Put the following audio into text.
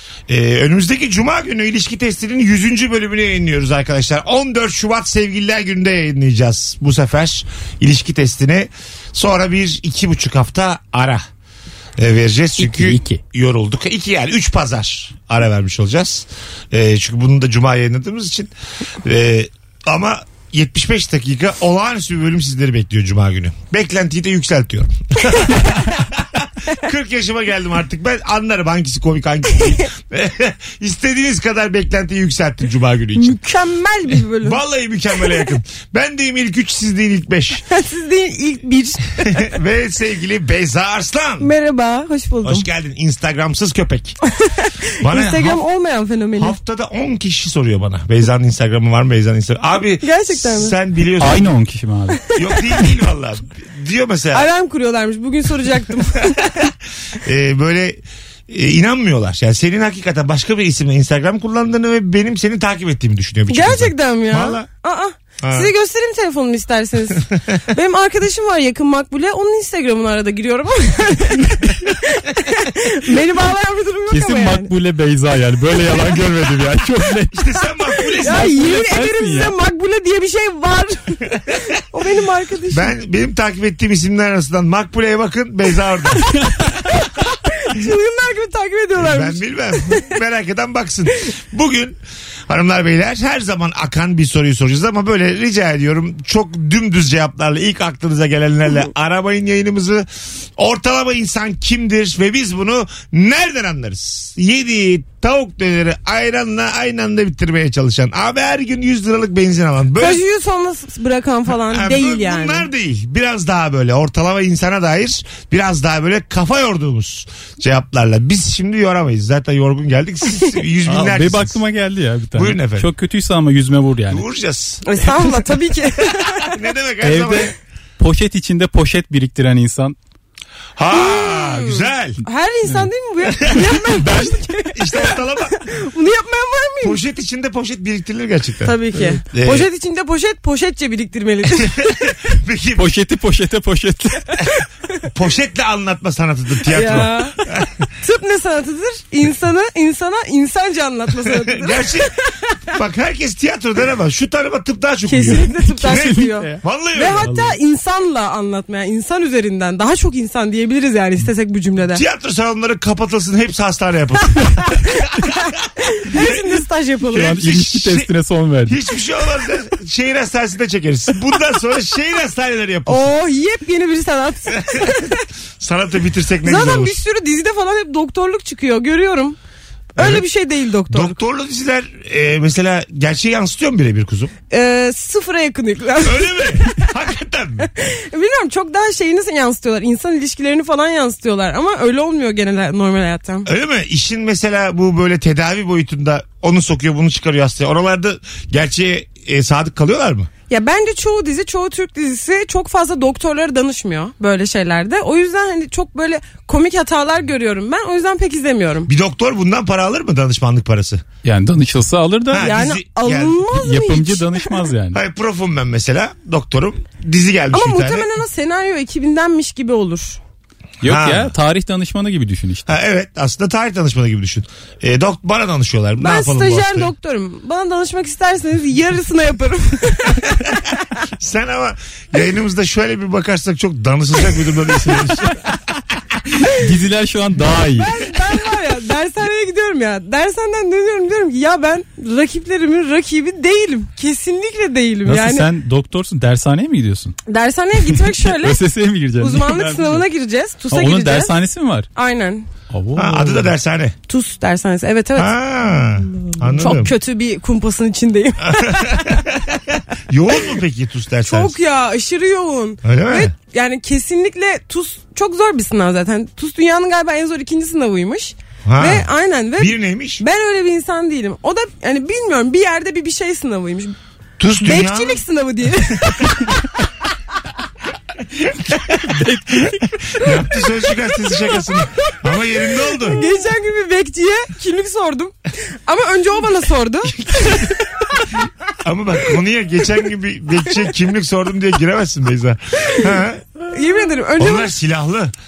Ee, önümüzdeki cuma günü ilişki testinin 100. bölümünü yayınlıyoruz arkadaşlar. 14 Şubat Sevgililer Günü'nde yayınlayacağız bu sefer ilişki testini. Sonra bir iki buçuk hafta ara e, vereceğiz. Çünkü İki, iki. yorulduk. İki yani üç pazar ara vermiş olacağız. E, çünkü bunu da cuma yayınladığımız için. E, ama 75 dakika olağanüstü bir bölüm sizleri bekliyor cuma günü. Beklentiyi de yükseltiyorum. 40 yaşıma geldim artık. Ben anlarım hangisi komik hangisi değil. İstediğiniz kadar beklentiyi yükselttim cuma günü için. Mükemmel bir bölüm. Vallahi mükemmele yakın. Ben deyim ilk 3 siz deyin ilk 5. Siz değil ilk bir. Ve sevgili Beyza Arslan. Merhaba, hoş buldum. Hoş geldin Instagramsız köpek. Bana Instagram haf- olmayan fenomeni. haftada 10 kişi soruyor bana. Beyza'nın Instagram'ı var mı? Beyza'nın Instagram. Abi Gerçekten mi? sen biliyorsun. Aynı 10 kişi mi abi? Yok değil değil valla. Diyor mesela. Alarm kuruyorlarmış. Bugün soracaktım. e, böyle e, inanmıyorlar. Yani senin hakikaten başka bir isimle Instagram kullandığını ve benim seni takip ettiğimi düşünüyor. birçok insan. Gerçekten mi ya? Valla. Aa. Ha. Size göstereyim telefonumu isterseniz. Benim arkadaşım var yakın makbule. Onun Instagram'ına arada giriyorum ama. Beni bağlayan bir durum yok Kesin ama yani. Makbule Beyza yani. Böyle yalan görmedim ya. Çok net. İşte sen makbulesin. Ya yemin sensin ederim ya. size makbule diye bir şey var. o benim arkadaşım. Ben benim takip ettiğim isimler arasından Makbule'ye bakın Beyza Arda. Çılgınlar gibi takip ben ediyorlarmış. bilmem. Merak eden baksın. Bugün hanımlar beyler her zaman akan bir soruyu soracağız ama böyle rica ediyorum çok dümdüz cevaplarla ilk aklınıza gelenlerle arabayın yayınımızı ortalama insan kimdir ve biz bunu nereden anlarız? Yediği tavuk döneri ayranla aynı anda bitirmeye çalışan abi her gün 100 liralık benzin alan böyle Kajıyı sonra bırakan falan Ha, değil bu- yani. Bunlar değil. Biraz daha böyle ortalama insana dair biraz daha böyle kafa yorduğumuz cevaplarla. Biz şimdi yoramayız. Zaten yorgun geldik. Siz yüz Aa, binler. Benim aklıma geldi ya bir tane. Buyurun efendim. Çok kötüyse ama yüzme vur yani. Vuracağız. Estağfurullah E, tabii ki. Ne demek her zaman? Evde poşet içinde poşet biriktiren insan. Ha güzel. Her insan değil mi bu ya? Bunu yapmayan, İşte ortalama bunu yapmayan var mıyım? poşet içinde poşet biriktirilir gerçekten. Tabii ki. Ee, Poşet içinde poşet, poşetçe biriktirmelidir. Peki Poşeti poşete poşetle. poşetle anlatma sanatıdır tiyatro. ya. Tıp ne sanatıdır? İnsanı insana insanca anlatma sanatıdır. Gerçi bak herkes tiyatrodan ama şu tarafa tıp daha çok uyuyor. Kesinlikle tıptan Kesinlikle. çıkıyor. Vallahi Ve öyle. hatta insanla anlatmaya, insan üzerinden daha çok insan diyebiliriz yani istesek bu cümlede. Tiyatro salonları kapatılsın hepsi hastane yapılsın. Hepsinde staj yapalım. Şu an Hepsi ilişki şey- testine son verdi. Hiçbir şey olmaz. da Şehir hastanesinde çekeriz. Bundan sonra şehir hastaneleri yapalım. Oo Oh, yepyeni bir sanat. Sanatı bitirsek ne güzel Zaten olur. bir sürü dizide falan hep doktorluk çıkıyor görüyorum. Öyle Evet. bir şey değil doktor. Doktorlu diziler e, mesela gerçeği yansıtıyor mu birebir kuzum? Ee, sıfıra yakınlıklar. Öyle mi? Hakikaten mi? Bilmiyorum çok daha şeyini yansıtıyorlar. İnsan ilişkilerini falan yansıtıyorlar. Ama öyle olmuyor genel normal hayattan. Öyle mi? İşin mesela bu böyle tedavi boyutunda onu sokuyor bunu çıkarıyor hastaya. Oralarda gerçeğe e, sadık kalıyorlar mı? Ya bence çoğu dizi, çoğu Türk dizisi çok fazla doktorlara danışmıyor böyle şeylerde. O yüzden hani çok böyle komik hatalar görüyorum ben. O yüzden pek izlemiyorum. Bir doktor bundan para alır mı danışmanlık parası? Yani danışılsa alır da Ha, yani dizi- alınmaz mı yapımcı hiç? danışmaz yani. Hayır profum ben mesela doktorum. Dizi gelmiş Ama bir tane. muhtemelen o senaryo ekibindenmiş gibi olur. Yok Ha. ya tarih danışmanı gibi düşün işte. Ha, evet aslında tarih danışmanı gibi düşün. E, dok bana danışıyorlar. ne Ben yapalım bu stajyer hastayı? doktorum. Bana danışmak isterseniz yarısına yaparım. Sen ama yayınımızda şöyle bir bakarsak çok danışılacak bir durumda değilsin. Diziler şu an daha iyi. ben var ya dershaneye gidiyorum ya. Dershaneden dönüyorum diyorum ki ya ben rakiplerimin rakibi değilim. Kesinlikle değilim. Nasıl yani sen doktorsun dershaneye mi gidiyorsun? dershaneye gitmek şöyle. ÖSS'ye mi gireceksin? uzmanlık Ben- sınavına gireceğiz. Ha, TUS'a onun gireceğiz. dershanesi mi var? Aynen. Avo. ha, adı da dershane. TUS dershanesi. Evet evet. Ha, anladım. Çok kötü bir kumpasın içindeyim. Yoğun mu peki TUS dershanesi? Çok ya aşırı yoğun. Öyle mi? Ve yani kesinlikle TUS çok zor bir sınav zaten. TUS dünyanın galiba en zor ikinci sınavıymış. Ha. Ve aynen ve Bir neymiş? ben öyle bir insan değilim. O da yani bilmiyorum bir yerde bir bir şey sınavıymış. TUS dünyanın... Bekçilik sınavı diye. Yaptı sözcük gazetesi şakasını. Ama yerinde oldu. Geçen gün bir bekçiye kimlik sordum. Ama önce o bana sordu. Ama bak konuya geçen gün bir bekçiye kimlik sordum diye giremezsin Beyza. Ha, Yemin ederim. Önce Onlar silahlı.